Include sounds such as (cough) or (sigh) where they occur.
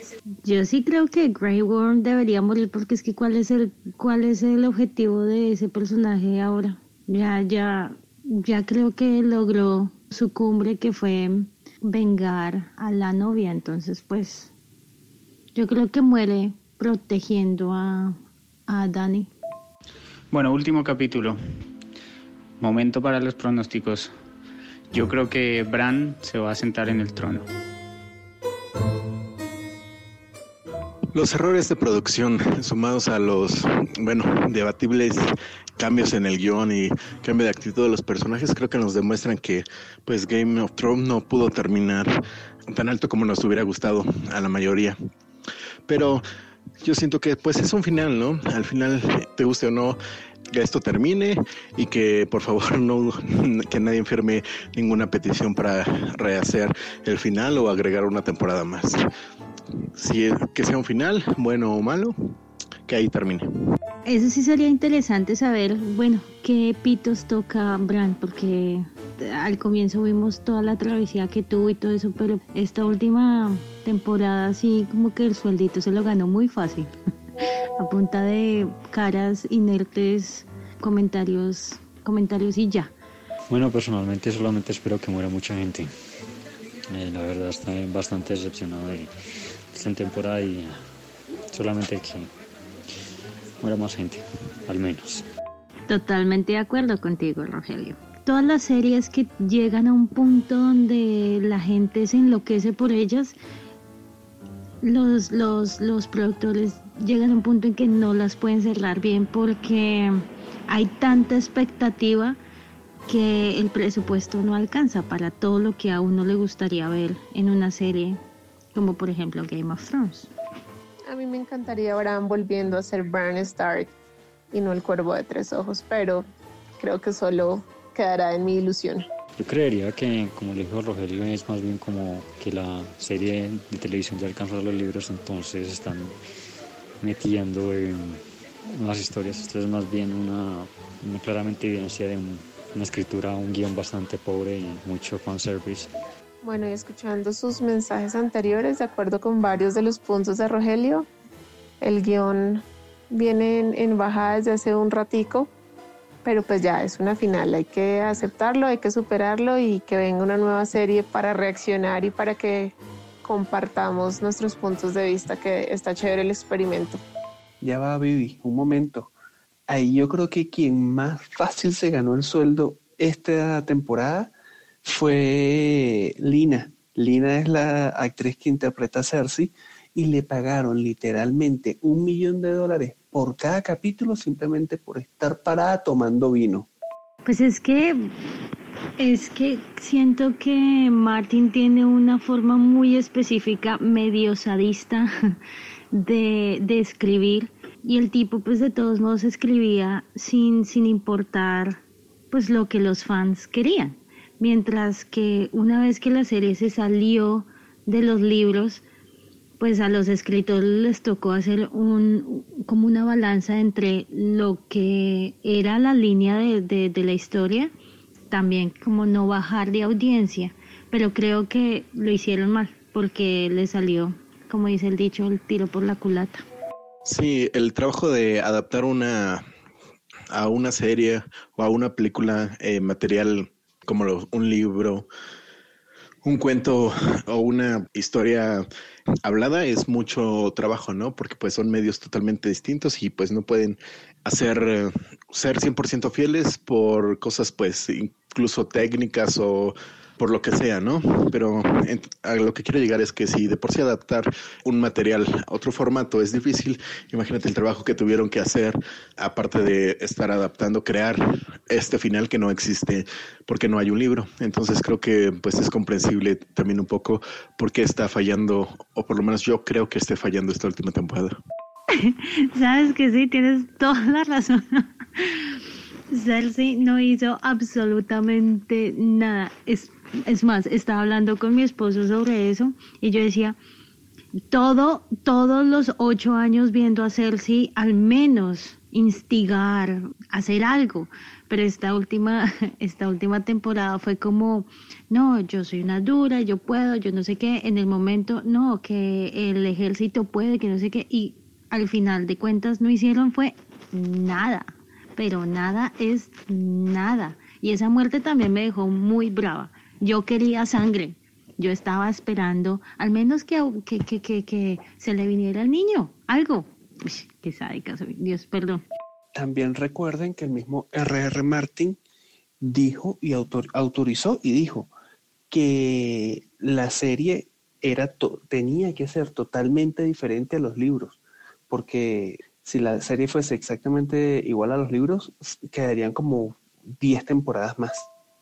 Yo sí creo que Grey Worm debería morir porque es que cuál es el cuál es el objetivo de ese personaje ahora. Ya ya ya creo que logró su cumbre que fue vengar a la novia, entonces pues yo creo que muere protegiendo a a Dani. Bueno, último capítulo. Momento para los pronósticos. Yo creo que Bran se va a sentar en el trono. Los errores de producción sumados a los, bueno, debatibles cambios en el guion y cambio de actitud de los personajes creo que nos demuestran que pues Game of Thrones no pudo terminar tan alto como nos hubiera gustado a la mayoría. Pero yo siento que pues es un final, ¿no? Al final, te guste o no, que esto termine y que por favor (laughs) no que nadie enferme ninguna petición para rehacer el final o agregar una temporada más. Si es, que sea un final, bueno o malo, que ahí termine. Eso sí sería interesante saber, bueno, qué pitos toca Bran, porque al comienzo vimos toda la travesía que tuvo y todo eso, pero esta última temporada sí como que el sueldito se lo ganó muy fácil, (laughs) a punta de caras inertes, comentarios, comentarios y ya. Bueno, personalmente solamente espero que muera mucha gente. Eh, la verdad estoy bastante decepcionado de esta temporada y solamente que muera más gente, al menos. Totalmente de acuerdo contigo, Rogelio. Todas las series que llegan a un punto donde la gente se enloquece por ellas, los, los, los productores llegan a un punto en que no las pueden cerrar bien porque hay tanta expectativa que el presupuesto no alcanza para todo lo que a uno le gustaría ver en una serie, como por ejemplo Game of Thrones. A mí me encantaría Bran volviendo a ser Bran Stark y no el cuervo de tres ojos, pero creo que solo quedará en mi ilusión. Yo creería que, como le dijo Rogelio, es más bien como que la serie de televisión ya alcanzó los libros, entonces están metiendo en las historias. Esto es más bien una, una claramente evidencia de una escritura, un guion bastante pobre y mucho fanservice. Bueno, y escuchando sus mensajes anteriores, de acuerdo con varios de los puntos de Rogelio, el guion viene en, en bajada desde hace un ratico, pero pues ya es una final, hay que aceptarlo, hay que superarlo y que venga una nueva serie para reaccionar y para que compartamos nuestros puntos de vista, que está chévere el experimento. Ya va, Vivi, un momento. Ahí yo creo que quien más fácil se ganó el sueldo esta temporada fue Lina. Lina es la actriz que interpreta a Cersei y le pagaron literalmente un millón de dólares por cada capítulo simplemente por estar parada tomando vino. Pues es que es que siento que Martin tiene una forma muy específica, medio sadista, (laughs) de, de escribir. Y el tipo, pues de todos modos, escribía sin, sin importar pues lo que los fans querían. Mientras que una vez que la serie se salió de los libros, pues a los escritores les tocó hacer un, como una balanza entre lo que era la línea de, de, la historia, también como no bajar de audiencia, pero creo que lo hicieron mal porque le salió, como dice el dicho, el tiro por la culata. Sí, el trabajo de adaptar una a una serie o a una película eh, material como lo, un libro, un cuento o una historia hablada es mucho trabajo, ¿no? Porque pues son medios totalmente distintos y pues no pueden hacer eh, ser 100% fieles por cosas pues incluso técnicas o por lo que sea, ¿no? Pero a lo que quiero llegar es que si de por sí adaptar un material a otro formato es difícil, imagínate el trabajo que tuvieron que hacer, aparte de estar adaptando, crear este final que no existe porque no hay un libro. Entonces creo que pues es comprensible también un poco por qué está fallando, o por lo menos yo creo que esté fallando esta última temporada. (laughs) Sabes que sí, tienes toda la razón. (laughs) Cersei no hizo absolutamente nada. Es, es más, estaba hablando con mi esposo sobre eso y yo decía, todo, todos los ocho años viendo a Cersei al menos instigar, hacer algo. Pero esta última, (laughs) esta última temporada fue como, no, yo soy una dura, yo puedo, yo no sé qué. En el momento, no, que el ejército puede, que no sé qué. Y al final de cuentas no hicieron fue nada pero nada es nada. Y esa muerte también me dejó muy brava. Yo quería sangre. Yo estaba esperando al menos que, que, que, que, se le viniera al niño, algo. qué sádica soy. Dios, perdón. También recuerden que el mismo R.R. Martin dijo y autorizó y dijo que la serie era tenía que ser totalmente diferente a los libros, porque si la serie fuese exactamente igual a los libros, quedarían como 10 temporadas más.